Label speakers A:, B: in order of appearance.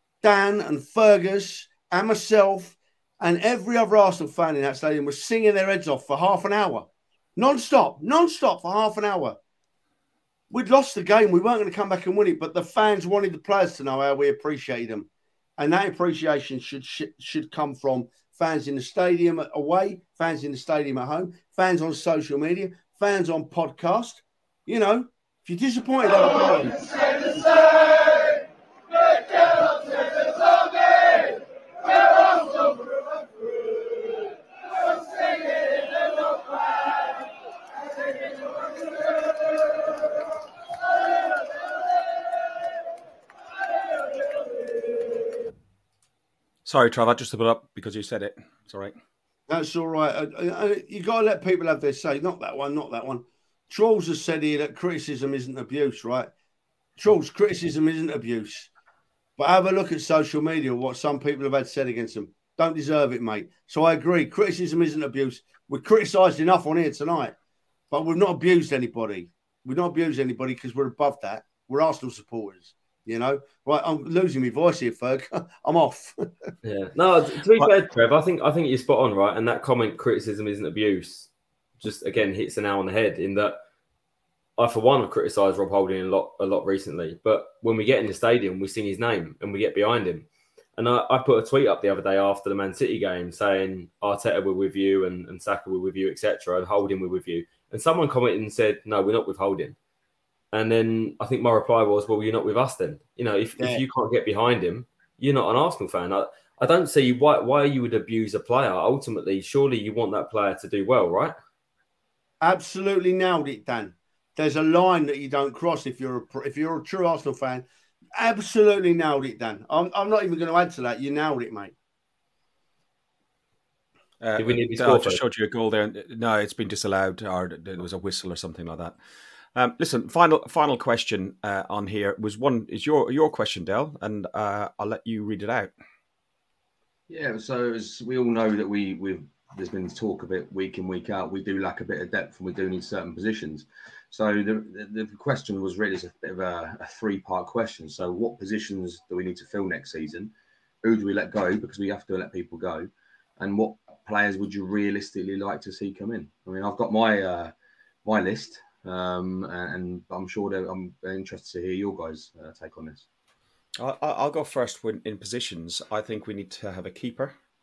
A: Dan and Fergus and myself and every other Arsenal fan in that stadium was singing their heads off for half an hour. Non stop, non stop for half an hour we'd lost the game. We weren't going to come back and win it, but the fans wanted the players to know how we appreciated them, and that appreciation should, should come from fans in the stadium away, fans in the stadium at home, fans on social media, fans on podcast. You know, if you're disappointed,
B: Sorry, Trav, I just put up because you said it. It's all right.
A: That's all right. Uh, uh, uh you got to let people have their say. Not that one, not that one. Trolls has said here that criticism isn't abuse, right? Trolls, criticism isn't abuse. But have a look at social media, what some people have had said against them. Don't deserve it, mate. So I agree. Criticism isn't abuse. We're criticised enough on here tonight, but we've not abused anybody. We've not abused anybody because we're above that. We're Arsenal supporters. You know, right? I'm losing my voice here, Ferg. I'm off.
C: yeah. No, to be fair, Trev, I think I think you're spot on, right? And that comment, criticism isn't abuse, just again hits the nail on the head. In that, I for one have criticised Rob Holding a lot a lot recently, but when we get in the stadium, we sing his name and we get behind him. And I, I put a tweet up the other day after the Man City game saying Arteta we're with you and, and Saka we're with you, etc. And Holding we're with you. And someone commented and said, No, we're not with Holding. And then I think my reply was, well, you're not with us then. You know, if, yeah. if you can't get behind him, you're not an Arsenal fan. I, I don't see why, why you would abuse a player. Ultimately, surely you want that player to do well, right?
A: Absolutely nailed it, Dan. There's a line that you don't cross if you're a, if you're a true Arsenal fan. Absolutely nailed it, Dan. I'm, I'm not even going to add to that. You nailed it, mate.
B: Uh, we need I just showed you a goal there. No, it's been disallowed, or there was a whistle or something like that. Um, listen, final final question uh, on here was one is your your question, Del, and uh, I'll let you read it out.
D: Yeah, so as we all know that we we've there's been talk of it week in week out. We do lack a bit of depth, and we do need certain positions. So the the, the question was really a bit of a, a three part question. So what positions do we need to fill next season? Who do we let go because we have to let people go? And what players would you realistically like to see come in? I mean, I've got my uh, my list. Um, and I'm sure that I'm interested to hear your guys' uh, take on this.
B: I'll, go first. When in positions, I think we need to have a keeper